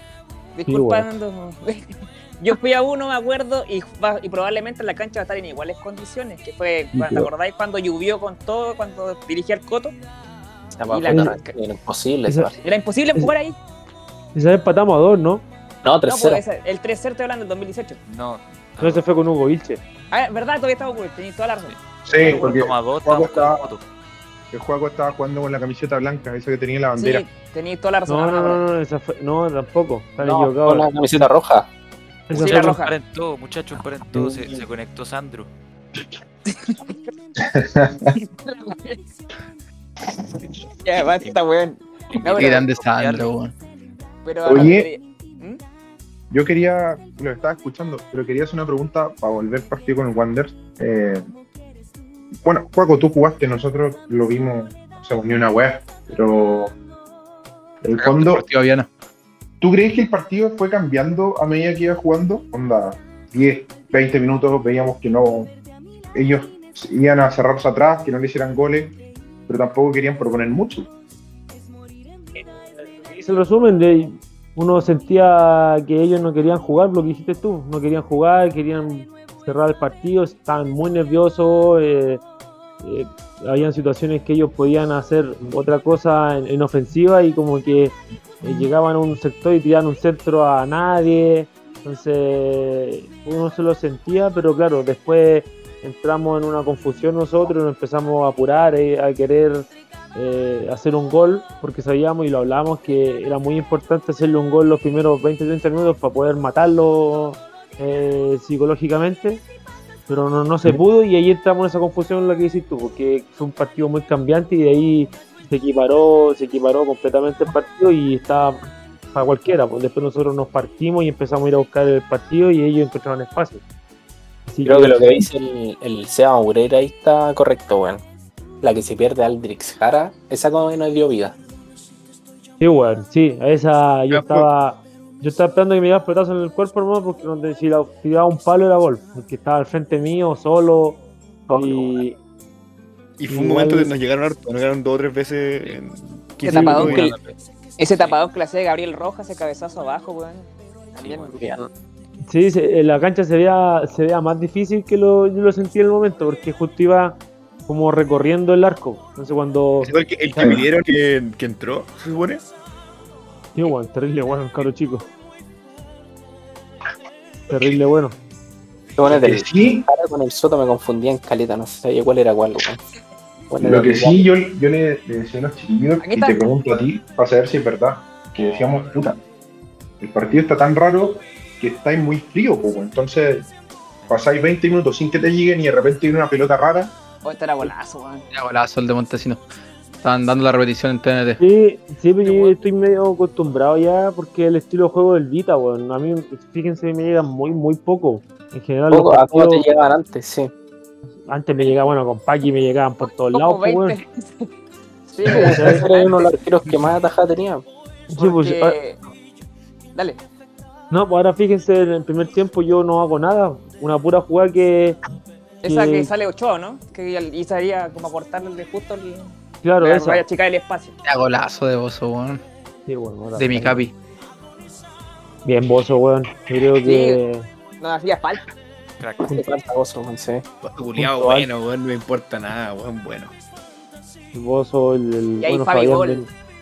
Disculpando. Yo fui a uno, me acuerdo, y, va- y probablemente la cancha va a estar en iguales condiciones. Que fue, Sí, ¿te claro. acordáis cuando llovió con todo, cuando dirigía el coto? Era Y la puta, marca. era imposible. Esa- ese Era imposible Ese- jugar ahí. Esa vez empatamos a dos, ¿no? partido. No, No, pues, tercero. ese- el 3-0 estoy hablando del 2018. No. No, se fue con Hugo Vilche. Ah, verdad, todavía estaba ocurriendo, tenéis toda la razón. Sí, Toma dos, estamos Juaco con moto. El Juaco estaba jugando con la camiseta blanca, eso que tenía la bandera. Sí, tenéis toda la razón. No, no, Álvaro. no, no, esa fue- no, tampoco. Están No, equivocados. con la camiseta roja. Esa Sí, fue- la roja. paren todo, muchachos, Ah, paren todo. Se, se conectó Sandro. Ya, basta, weón. No, Qué pero- grande Sandro, weón. pero Oye. ¿Mm? Yo quería, lo estaba escuchando, pero quería hacer una pregunta para volver partido con el Wanderers. Eh, bueno, Juaco, tú jugaste, nosotros lo vimos, o sea, ni una wea, pero el fondo, Partido a Viana. ¿Tú crees que el partido fue cambiando a medida que iba jugando? Onda, 10, 20 minutos veíamos que no. Ellos iban a cerrarse atrás, que no le hicieran goles, pero tampoco querían proponer mucho. hice el resumen de uno sentía que ellos no querían jugar lo que dijiste tú no querían jugar querían cerrar el partido estaban muy nerviosos eh, eh, habían situaciones que ellos podían hacer otra cosa en, en ofensiva y como que eh, llegaban a un sector y tiraban un centro a nadie entonces uno se lo sentía pero claro después entramos en una confusión nosotros nos empezamos a apurar eh, a querer eh, hacer un gol, porque sabíamos y lo hablábamos que era muy importante hacerle un gol los primeros 20-30 minutos para poder matarlo eh, psicológicamente, pero no, no se pudo y ahí entramos en esa confusión en la que dices tú, porque fue un partido muy cambiante y de ahí se equiparó, se equiparó completamente el partido y estaba para cualquiera, pues después nosotros nos partimos y empezamos a ir a buscar el partido y ellos encontraron espacio. Así Creo que lo que dice el, el Seba Moreira ahí está correcto, weón. La que se pierde Aldrix Jara, esa como que no dio vida. Sí, weón, sí, a esa yo Ya, pues. estaba. Yo estaba esperando que me dieran pelotazo en el cuerpo, hermano, porque donde si la- si daba un palo era gol. Porque estaba al frente mío, solo. y Y fue un Igual- momento que nos llegaron harto, nos llegaron dos o tres veces en 15 tapadón minutos. que- Ese tapadón que le hacía Gabriel Rojas, ese cabezazo abajo, weón. También. sí, se- en la cancha se vea, se vea más difícil que lo, yo lo sentí en el momento, porque justo iba como recorriendo el arco. Entonces cuando. Es igual que el que midieron que, que entró, se supone. Sí, weón, terrible, bueno, caro chico. Terrible, bueno. Bueno, Que del sí, Jara con el Soto me confundía en caleta, no sabía cuál era cuál, weón. ¿Cuál era lo que el- sí yo, yo le, le decía a los chiquillos Aquí y está. te pregunto a ti para saber si es verdad. Que decíamos, puta, el partido está tan raro que estáis muy frío, pues, entonces pasáis 20 minutos sin que te lleguen y de repente viene una pelota rara. O este era golazo, weón. Ya, golazo el de Montesino. Estaban dando la repetición en TNT. Sí, sí, pero yo estoy medio acostumbrado ya porque el estilo de juego del Vita, weón. A mí, fíjense, me llegan muy, muy poco. En general, los Poco, a poco te partidos- llegaban antes, sí. antes me llegaba, bueno, con Paki me llegaban por todos lados, Como pues, weón. 20. Sí, Ese era uno de los weón. arqueros que más atajada tenía. Sí, pues, ah, Porque- Dale. no, pues ahora fíjense, en el primer tiempo yo no hago nada. Una pura jugada que, Esa Sí. que sale Ochoa, ¿no? Que al- y estaría como aportarle justo el, claro, la- esa. vaya chica del espacio. Ya, golazo de Bozo, weón. Sí, weón, ahora- De mi capi. Bien, Bozo, weón. Yo creo que. No hacía falta. Crack. Le falta gozo, weón, sí. Culeado, Punto bueno, weón, no me importa nada, weón, bueno. Bozo, el. el- Y ahí bueno, Fabi Fabián Gol. del-